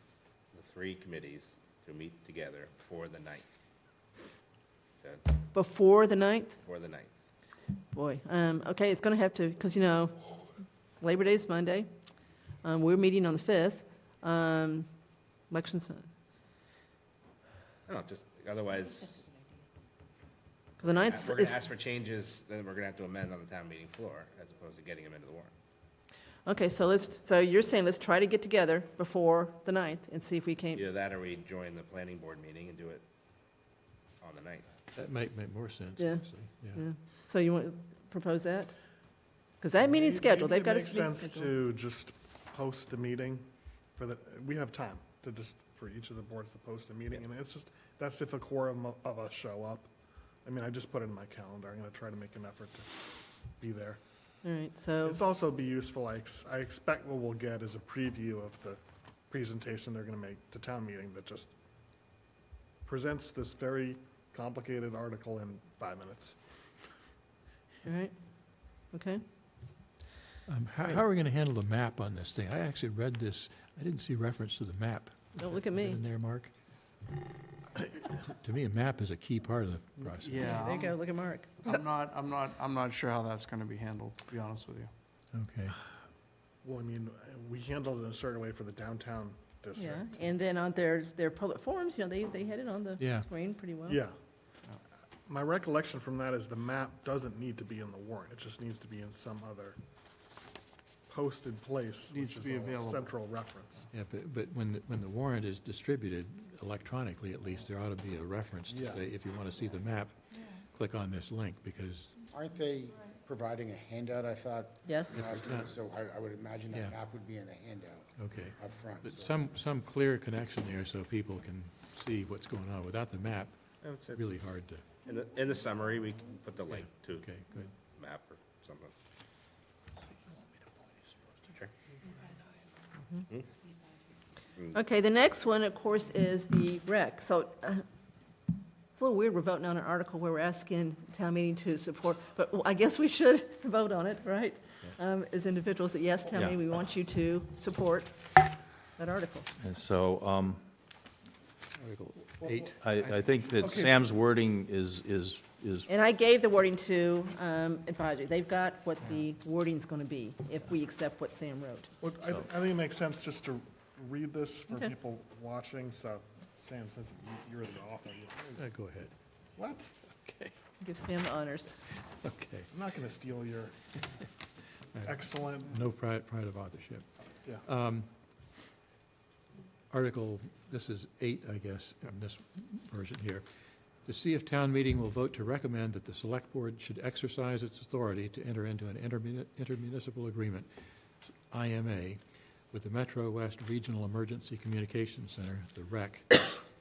the three committees to meet together before the ninth. That- Before the ninth? Before the ninth. Boy, um, okay, it's gonna have to, because, you know, Labor Day is Monday. Um, we're meeting on the fifth. Um, elections, because I don't know, just, otherwise, the we're ninth gonna is, ask for changes, then we're gonna have to amend on the town meeting floor, as opposed to getting them into the warrant. okay, so let's, so you're saying let's try to get together before the ninth and see if we can, Either that, or we join the planning board meeting and do it on the ninth. That might make more sense, Yeah. actually, yeah. yeah. So you want to propose that? Because that meeting's scheduled, they've got a meeting Maybe it makes sense scheduled. to just post a meeting for the, we have time to just, for each of the boards to post a meeting, and it's just, that's if a quorum of- of us show up. I mean, I just put it in my calendar, I'm gonna try to make an effort to be there. All right, so, It's also be useful, I, ex- I expect what we'll get is a preview of the presentation they're gonna make to town meeting that just presents this very complicated article in five minutes. all right, okay. Um, How Right. how are we going to handle the map on this thing? I actually read this, I didn't see reference to the map. Don't look at Is that me. In there, Mark? To me, a map is a key part of the process. Yeah, There you go, I'm- look at Mark. I'm not, I'm not, I'm not sure how that's gonna be handled, to be honest with you. Okay. Well, I mean, we handled it in a certain way for the downtown district. Yeah, and then on their, their public forums, you know, they, they had it on Yeah. the screen pretty well. Yeah. My recollection from that is the map doesn't need to be in the warrant, it just needs to be in some other posted place, which Needs to is be a available. central reference. Yeah, but, but when, the- when the warrant is distributed electronically, at least, there ought to be a reference to Yeah. say, if you want to see the map, click on this link, because, Aren't they providing a handout, I thought? Yes. when I was doing not- it? So I, I would imagine Yeah. that map would be in the handout okay. up front. But so- some, some clear connection there so people can see what's going on. Without the map, I would say, really hard to, in the, in the summary, we can put the link to okay, good. map or something. Sure. Okay, the next one, of course, is the rec. So uh, it's a little weird, we're voting on an article where we're asking town meeting to support, but I guess we should vote on it, right? Um, As individuals, that yes, town meeting, we want you to support that article. And so, um, Eight. I, I think that Sam's wording is, is, is, And I gave the wording to um, advisory. They've got what the wording's going to be if we accept what Sam wrote. Well, I, I think it makes sense just to read this for Okay. people watching, so, Sam, since you- you're the author, you- Uh, Go ahead. what? Okay, Give Sam the honors. okay. I'm not gonna steal your excellent, No pride, pride of authorship. yeah. Uh, Article, this is eight, I guess, in this version here. To see if town meeting will vote to recommend that the select board should exercise its authority to enter into an intermuni- intermunicipal agreement, IMA, with the Metro West Regional Emergency Communications Center, the REC,